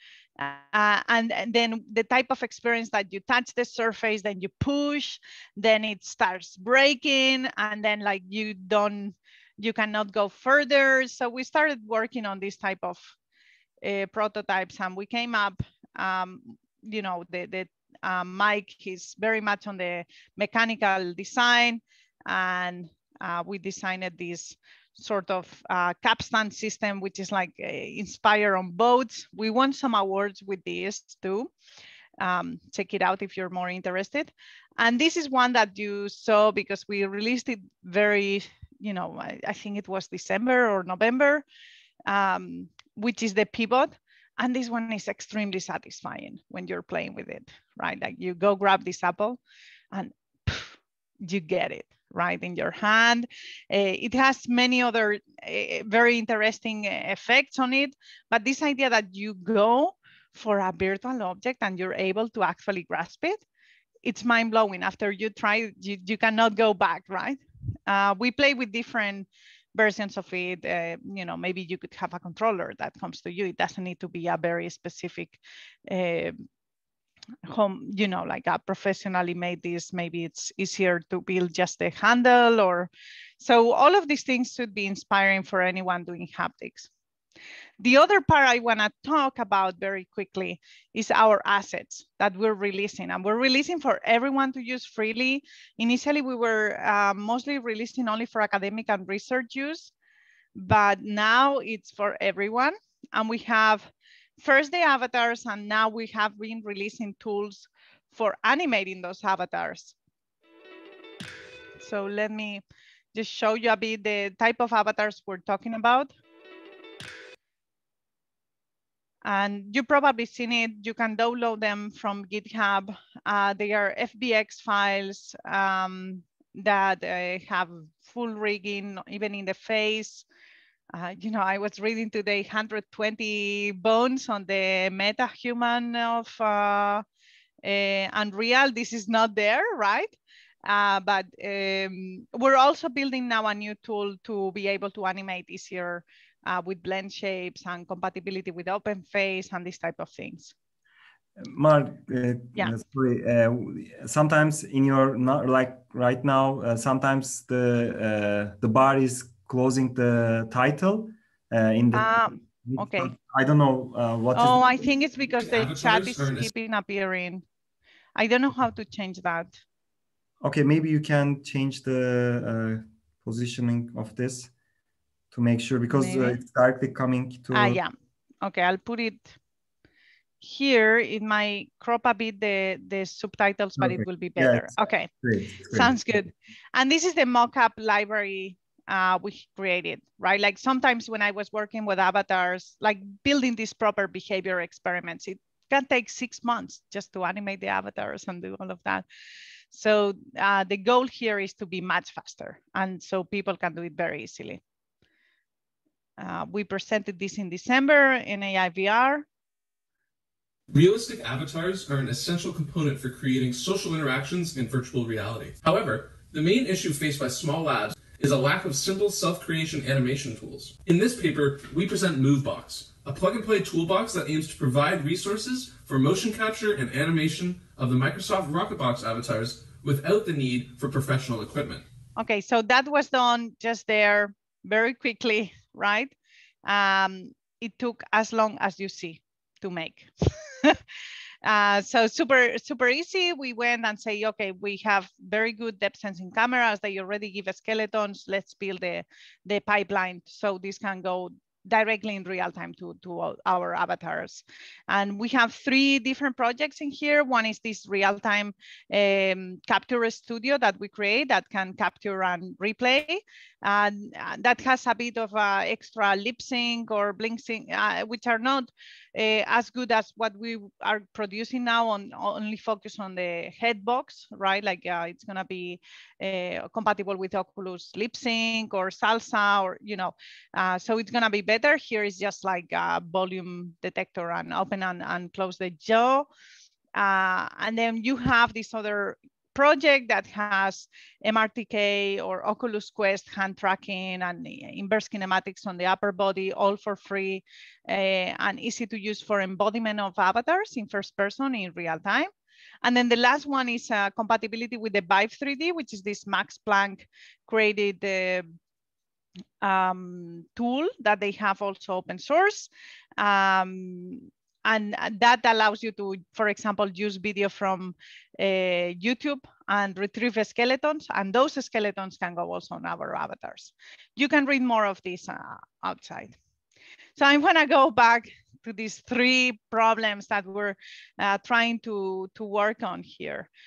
Uh, and, and, then the type of experience that you touch the surface, then you push, then it starts breaking, and then like you don't, you cannot go further. So we started working on this type of uh, prototypes, and we came up, um, you know, the the um, Mike is very much on the mechanical design, and uh, we designed this sort of uh, capstan system, which is like uh, inspire on boats. We won some awards with this too. Um, check it out if you're more interested. And this is one that you saw because we released it very, you know, I, I think it was December or November, um, which is the pivot. And this one is extremely satisfying when you're playing with it, right? Like you go grab this apple and poof, you get it right in your hand. Uh, it has many other uh, very interesting eh, effects on it, but this idea that you go for a virtual object and you're able to actually grasp it, it's mind blowing. After you try, you, you cannot go back, right? Uh, we play with different versions of it. Uh, you know, maybe you could have a controller that comes to you. It doesn't need to be a very specific uh, home, you know, like a professionally made this, maybe it's easier to build just a handle or, so all of these things should be inspiring for anyone doing haptics. The other part I want to talk about very quickly is our assets that we're releasing. And we're releasing for everyone to use freely. Initially, we were uh, mostly releasing only for academic and research use, but now it's for everyone. And we have first the avatars, and now we have been releasing tools for animating those avatars. So let me just show you a bit the type of avatars we're talking about. And you probably seen it. You can download them from GitHub. Uh, they are FBX files um, that uh, have full rigging, even in the face. Uh, you know, I was reading today 120 bones on the MetaHuman of uh, uh, Unreal. This is not there, right? Uh, but um, we're also building now a new tool to be able to animate easier uh, with blend shapes and compatibility with OpenFace and these type of things. Mar, uh, yeah. sorry. Uh, sometimes in your not like right now, uh, sometimes the uh, the bar is closing the title uh, in the. Um, okay. I don't know uh, what. Oh, I think it's because the chat is keeping appearing. I don't know how to change that. Okay, maybe you can change the positioning of this to make sure because uh, it's directly coming to. Ah, yeah. Okay, I'll put it here. It might crop a bit the, the subtitles, but okay. it will be better. Yeah, okay, great, great. sounds good. And this is the mocap library uh, we created, right? Like sometimes when I was working with avatars, like building these proper behavior experiments, it can take six months just to animate the avatars and do all of that. So uh, the goal here is to be much faster. And so people can do it very easily. Uh, we presented this in December in AIVR. Realistic avatars are an essential component for creating social interactions in virtual reality. However, the main issue faced by small labs is a lack of simple self-creation animation tools. In this paper, we present MoveBox, a plug-and-play toolbox that aims to provide resources for motion capture and animation of the Microsoft Rocketbox avatars without the need for professional equipment. Okay, so that was done just there very quickly right? Um, it took as long as you see to make. uh, so super, super easy. We went and say, okay, we have very good depth sensing cameras. They already give us skeletons. Let's build the, the pipeline so this can go directly in real time to, to our avatars. And we have three different projects in here. One is this real time um, capture studio that we create that can capture and replay. And that has a bit of uh, extra lip sync or blink sync, uh, which are not uh, as good as what we are producing now on only focus on the HeadBox, right? Like uh, it's gonna be uh, compatible with Oculus lip sync or salsa or, you know, uh, so it's gonna be better. Here is just like a volume detector and open and, and close the jaw. Uh, and then you have this other project that has MRTK or Oculus Quest hand tracking and inverse kinematics on the upper body, all for free uh, and easy to use for embodiment of avatars in first person in real time. And then the last one is uh, compatibility with the Vive 3D, which is this Max Planck created uh, um, tool that they have also open source. Um, and that allows you to, for example, use video from uh, YouTube and retrieve skeletons, and those skeletons can go also on our avatars. You can read more of this uh, outside. So I'm gonna go back to these three problems that we're uh, trying to, to work on here.